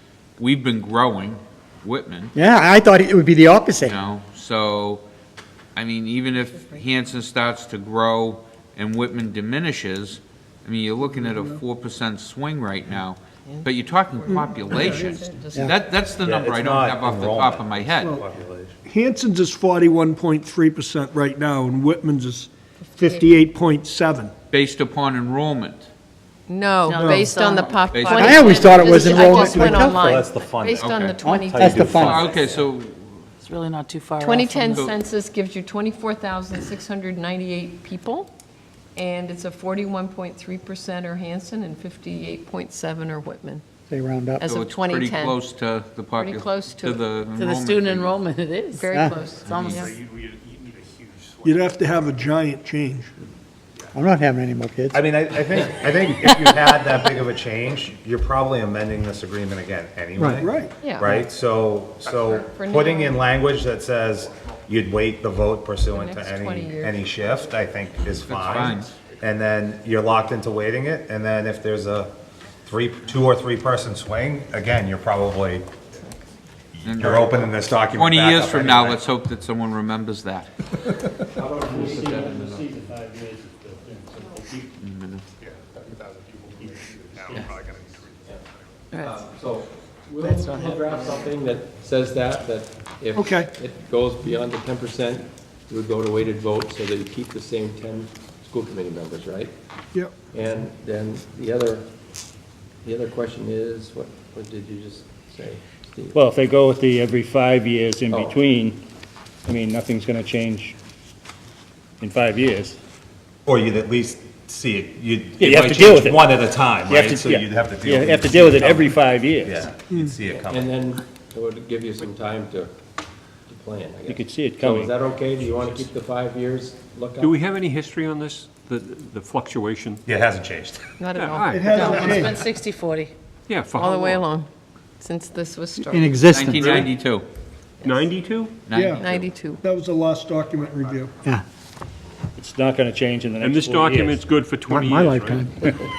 we've been growing, Whitman, Yeah, I thought it would be the opposite. You know, so, I mean, even if Hanson starts to grow and Whitman diminishes, I mean, you're looking at a four percent swing right now, but you're talking population. Yeah. That, that's the Yeah, number I it's don't not have off the top of enrollment. my head. population. Hanson's is forty-one point three percent right now, and Whitman's is fifty-eight point seven. Based upon enrollment, No, based on the pop. Based I always thought it was I enrollment just went with online. That's the fund. Based on the Okay. 20, That's the fun. okay, so, It's really not too far off. from 2010 So- census gives you 24,698 people, and it's a 41.3% are Hanson and 58.7 are Whitman. They round up. As so of it's pretty 2010. close to the Pretty close population, to to it. the the- enrollment. To the student figure. enrollment, it is. Yeah. Very close. It's almost- Yeah. You'd have to have a giant change. I'm not having any more kids. I mean, I, I think, I think if you had that big of a change, you're probably amending this agreement again anyway. Right. Right. Yeah. Right, so, so For now. putting in language that says you'd wait the vote pursuant The to next 20 any, years. any shift, I think is fine. fine. And then you're locked into waiting it, and then if there's a three, two or three person swing, again, you're probably, you're opening this document Twenty back years up from now, anyway. let's hope that someone remembers that. Right. So we'll we'll draft something that says that, that if Okay. it goes beyond the ten percent, you would go to weighted vote so that you keep the same ten school committee members, right? Yep. And then the other, the other question is, what, what did you just say, Steve? Well, if they go with the every five years in Oh. between, I mean, nothing's going to change in five years. Or you'd at least see it, you'd. Yeah, you it have might to deal change with it. One at a time, You have right? to- So yeah. you'd have to deal Yeah, with it. You have to deal with it every five years. Yeah, you'd see it coming. And then it would give you some time to, to plan, I guess. You could see it So is coming. that okay? Do you want to keep the five years lookout? Do we have any history on this, the the fluctuation? Yeah, it hasn't changed. Not at Yeah, all all. right. It's been 60/40. Yeah, for All how the way long? along, since this was In started. existence. Nineteen ninety-two. 92? Yeah. 92. That was the last document review. It's not going to change in the And next this four years. document's good for 20 years, right?